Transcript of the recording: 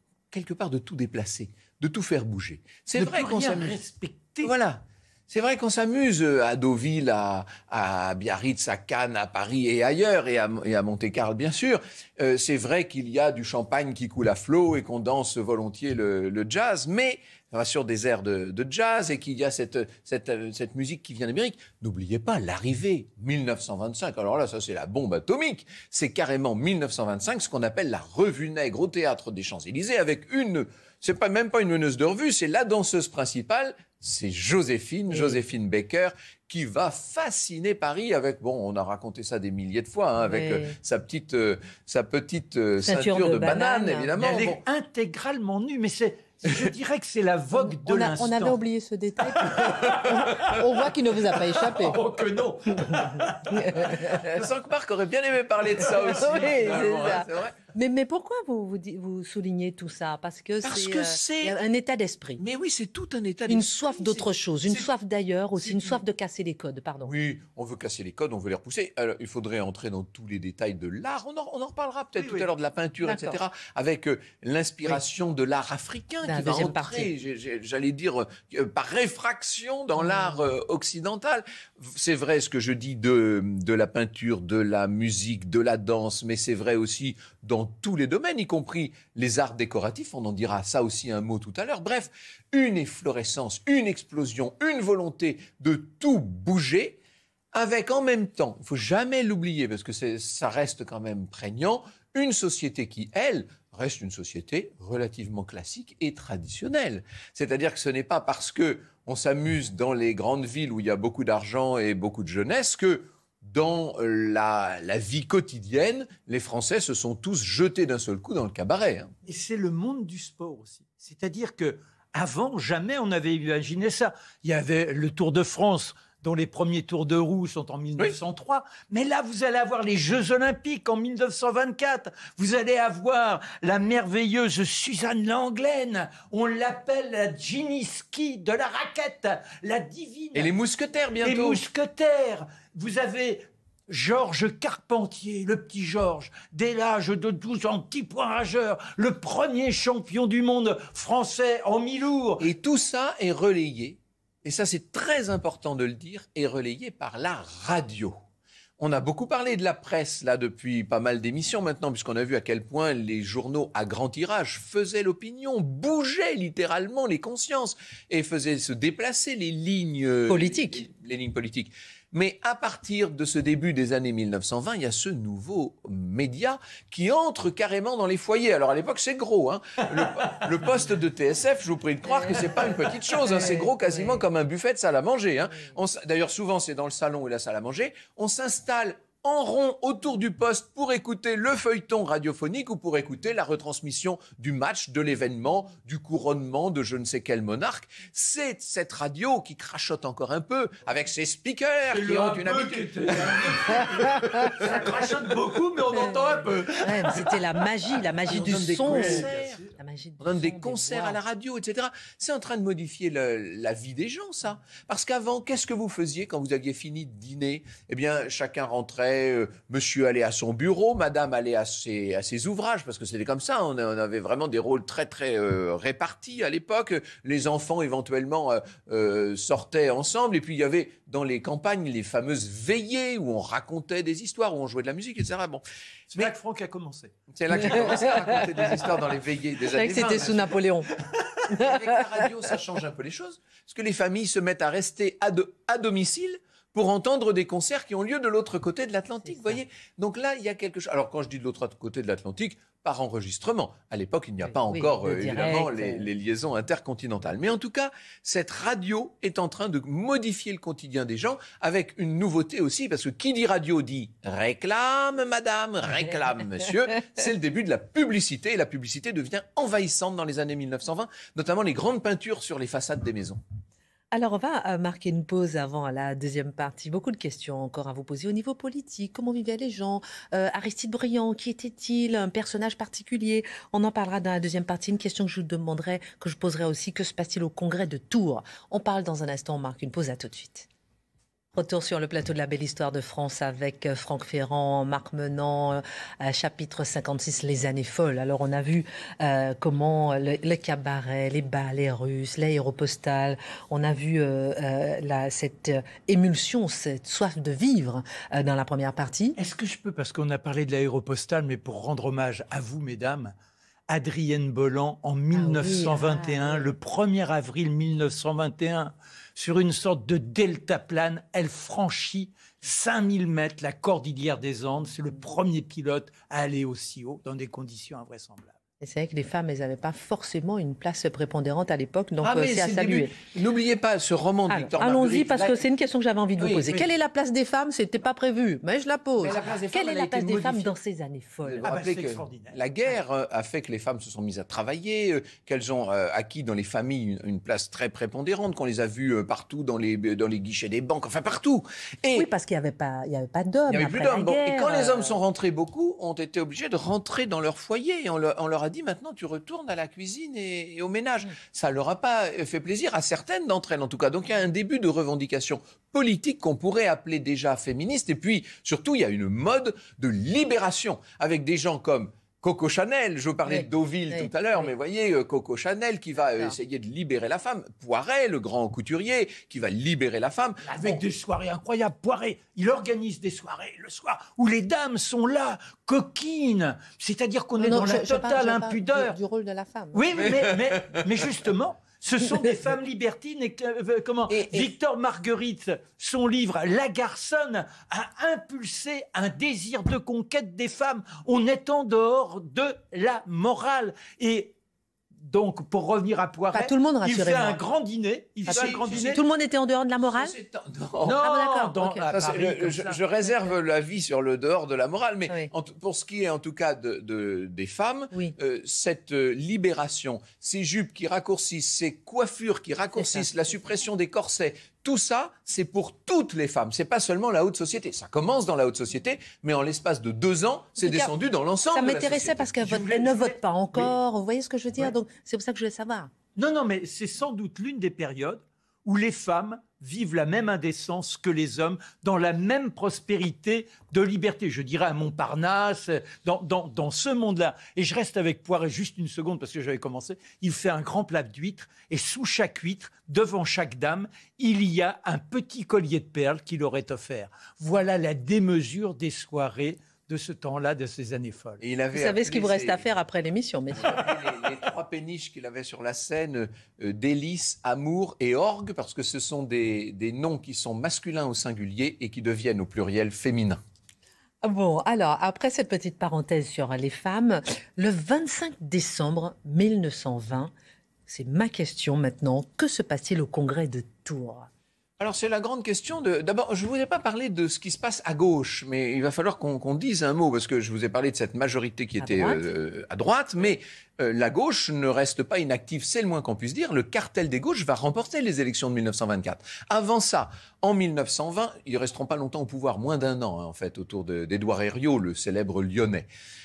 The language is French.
quelque part, de tout déplacer, de tout faire bouger. C'est vrai qu'on s'amuse. Voilà. C'est vrai qu'on s'amuse à Deauville, à, Biarritz, à Cannes, à Paris et ailleurs, et à, Monte-Carlo, bien sûr. Euh, c'est vrai qu'il y a du champagne qui coule à flot et qu'on danse volontiers le jazz, mais sur des airs de, jazz et qu'il y a cette, cette, musique qui vient d'Amérique. N'oubliez pas l'arrivée 1925. Alors là, ça c'est la bombe atomique. C'est carrément 1925, ce qu'on appelle la revue nègre au théâtre des Champs-Élysées avec une, c'est pas même pas une meneuse de revue, c'est la danseuse principale, c'est Joséphine, Joséphine Baker, qui va fasciner Paris avec, bon, on a raconté ça des milliers de fois, hein, avec euh, sa petite, euh, sa petite euh, ceinture, de, banane, évidemment. Elle est intégralement nue, mais c'est je dirais que c'est la vogue de l'instant. On avait oublié ce détail. on voit qu'il ne vous a pas échappé. Oh que non Je sens que Marc aurait bien aimé parler de ça aussi. Oui, c'est vrai. Mais, mais pourquoi vous, vous, soulignez tout ça? Parce que c'est euh, un état d'esprit. Mais oui, c'est tout un état d'esprit. Une soif d'autre chose, une soif d'ailleurs aussi, une soif de casser les codes, pardon. Oui, on veut casser les codes, on veut les repousser. Alors, il faudrait entrer dans tous les détails de l'art. On en, on en reparlera peut-être tout à l'heure de la peinture, etc. Avec euh, l'inspiration de l'art africain qui va entrer, j'allais dire, euh, par réfraction dans mmh. l'art occidental. C'est vrai ce que je dis de, de la peinture, de la musique, de la danse, mais c'est vrai aussi dans tous les domaines, y compris les arts décoratifs, on en dira ça aussi un mot tout à l'heure. Bref, une efflorescence, une explosion, une volonté de tout bouger, avec en même temps, il faut jamais l'oublier parce que ça reste quand même prégnant, une société qui, elle, reste une société relativement classique et traditionnelle. C'est-à-dire que ce n'est pas parce que on s'amuse dans les grandes villes où il y a beaucoup d'argent et beaucoup de jeunesse que dans la, vie quotidienne, les Français se sont tous jetés d'un seul coup dans le cabaret. Hein. Et c'est le monde du sport aussi. C'est-à-dire que avant, jamais on n'avait imaginé ça. Il y avait le Tour de France dont les premiers tours de roue sont en 1903. Mais là, vous allez avoir les Jeux Olympiques en 1924. Vous allez avoir la merveilleuse Suzanne Langlaine. On l'appelle la Giniski de la raquette, la divine. Et les mousquetaires bientôt. Les mousquetaires. Vous avez Georges Carpentier, le petit Georges, dès l'âge de 12 ans, petit point rageur, le premier champion du monde français en mi-lourd. Et tout ça est relayé, et ça c'est très important de le dire, est relayé par la radio. On a beaucoup parlé de la presse là depuis pas mal d'émissions maintenant, puisqu'on a vu à quel point les journaux à grand tirage faisaient l'opinion, bougeaient littéralement les consciences et faisaient se déplacer les lignes politiques. les lignes politiques. Mais à partir de ce début des années 1920, il y a ce nouveau média qui entre carrément dans les foyers. Alors à l'époque, c'est gros. Hein. Le, poste de TSF, je vous prie de croire que c'est pas une petite chose. Hein. C'est gros quasiment comme un buffet de salle à manger. Hein. D'ailleurs, souvent, c'est dans le salon ou la salle à manger. On s'installe en rond autour du poste pour écouter le feuilleton radiophonique ou pour écouter la retransmission du match, de l'événement, du couronnement de je ne sais quel monarque. C'est cette radio qui crachote encore un peu avec ses speakers qui ont une habitude. Ça crachote beaucoup, mais on entend un peu. C'était la magie, la magie du son. on donne des concerts à la radio, etc. C'est en train de modifier la vie des gens, ça. Parce qu'avant, qu'est-ce que vous faisiez quand vous aviez fini de dîner? Eh bien, chacun rentrait euh, monsieur allait à son bureau, madame allait à ses, à ses ouvrages, parce que c'était comme ça, on, avait vraiment des rôles très très euh, répartis à l'époque. Les enfants éventuellement euh, sortaient ensemble, et puis il y avait dans les campagnes les fameuses veillées où on racontait des histoires, où on jouait de la musique, etc. Bon. C'est là que Franck a commencé. C'est là qu'il a commencé à raconter des histoires dans les veillées des années que c'était sous Napoléon. Avec la radio, ça change un peu les choses, parce que les familles se mettent à rester à, à domicile pour entendre des concerts qui ont lieu de l'autre côté de l'Atlantique. Voyez Donc là, il y a quelque chose. Alors quand je dis de l'autre côté de l'Atlantique, par enregistrement. À l'époque, il n'y a pas encore, euh, évidemment, les, les, liaisons intercontinentales. Mais en tout cas, cette radio est en train de modifier le quotidien des gens avec une nouveauté aussi, parce que qui dit radio dit réclame, madame, réclame, monsieur. C'est le début de la publicité, et la publicité devient envahissante dans les années 1920, notamment les grandes peintures sur les façades des maisons. Alors, on va euh, marquer une pause avant la deuxième partie. Beaucoup de questions encore à vous poser au niveau politique. Comment vivaient les gens? Euh, Aristide Briand, qui était-il? Un personnage particulier? On en parlera dans la deuxième partie. Une question que je vous demanderai, que je poserai aussi, que se passe-t-il au congrès de Tours? On parle dans un instant, on marque une pause. À tout de suite. Retour sur le plateau de la belle histoire de France avec euh, Franck Ferrand, Marc Menant, euh, chapitre 56, les années folles. Alors on a vu euh, comment le, cabaret, les bals, russes, l'aéropostale, on a vu cette émulsion, cette soif de vivre dans la première partie. Est-ce que je peux, parce qu'on a parlé de l'aéropostale, mais pour rendre hommage à vous, mesdames, Adrienne Bolland en 1921, ah le 1er avril 1921, sur une sorte de deltaplane. Elle franchit 5000 mètres la cordillère des Andes. C'est le premier pilote à aller aussi haut dans des conditions invraisemblables. Et c'est vrai que les femmes, elles n'avaient pas forcément une place prépondérante à l'époque, donc ah, euh, c'est à saluer. N'oubliez pas ce roman de Victor Allons-y, parce que c'est une question que j'avais envie de vous poser. Quelle est la place des femmes? C'était pas prévu, mais je la pose. Quelle est la place des femmes dans ces années folles? Ah, bah, La guerre euh, a fait que les femmes se sont mises à travailler, euh, qu'elles ont acquis dans les familles une, place très prépondérante, qu'on les a vues partout dans les, dans les guichets des banques, enfin partout. Et oui, parce qu'il n'y avait pas, il y avait pas d'hommes. Il n'y avait plus d'hommes. et quand les hommes sont rentrés beaucoup, ont été obligés de rentrer dans leur foyer. Et on leur a dit maintenant tu retournes à la cuisine et, au ménage. Ça leur a pas fait plaisir à certaines d'entre elles en tout cas. Donc il y a un début de revendication politique qu'on pourrait appeler déjà féministe. Et puis surtout il y a une mode de libération avec des gens comme Coco Chanel, je vous parlais de Deauville tout à l'heure, mais voyez, euh, Coco Chanel qui va euh, essayer de libérer la femme. Poiret, le grand couturier, qui va libérer la femme. Avec des soirées incroyables. Poiret, il organise des soirées le soir où les dames sont là, coquines. C'est-à-dire qu'on est dans la totale impudeur. Du, rôle de la femme. Oui, mais, mais justement, ce sont des femmes libertines. Et, euh, comment Victor Marguerite, son livre La Garçonne, a impulsé un désir de conquête des femmes. On est en dehors de la morale. Et donc, pour revenir à Poiret, tout le monde, il fait un grand dîner. Il fait un grand dîner. Tout le monde était en dehors de la morale Non, ah, je, réserve l'avis sur le dehors de la morale, mais pour ce qui est en tout cas de, des femmes, euh, cette euh, libération, ces jupes qui raccourcissent, ces coiffures qui raccourcissent, la suppression des corsets, Tout ça, c'est pour toutes les femmes. C'est pas seulement la haute société. Ça commence dans la haute société, mais en l'espace de deux ans, c'est descendu dans l'ensemble. Ça m'intéressait parce qu'elle voulais- ne vote pas encore. Vous voyez ce que je veux dire Ouais. Donc c'est pour ça que je voulais savoir. Non, non, mais c'est sans doute l'une des périodes où les femmes vivent la même indécence que les hommes, dans la même prospérité de liberté. Je dirais à Montparnasse, dans, dans, dans ce monde-là. Et je reste avec Poiret juste une seconde parce que j'avais commencé. Il fait un grand plat d'huîtres et sous chaque huître, devant chaque dame, il y a un petit collier de perles qu'il aurait offert. Voilà la démesure des soirées de ce temps-là, de ces années folles. Et il avait Vous savez ce qu'il vous reste ses- à faire après l'émission, messieurs. les, les trois péniches qu'il avait sur la scène, euh, délice, amour et orgue, parce que ce sont des, des noms qui sont masculins au singulier et qui deviennent au pluriel féminin. Bon, alors, après cette petite parenthèse sur les femmes, le 25 décembre 1920, c'est ma question maintenant, que se passe-t-il au congrès de Tours? Alors c'est la grande question de... D'abord, je ne vous ai pas parlé de ce qui se passe à gauche, mais il va falloir qu'on dise un mot, parce que je vous ai parlé de cette majorité qui À était droite? euh, à droite, mais euh, la gauche ne reste pas inactive, c'est le moins qu'on puisse dire. Le cartel des gauches va remporter les élections de 1924. Avant ça, en 1920, ils resteront pas longtemps au pouvoir, moins d'un an hein, en fait, autour d'Édouard Herriot, le célèbre lyonnais.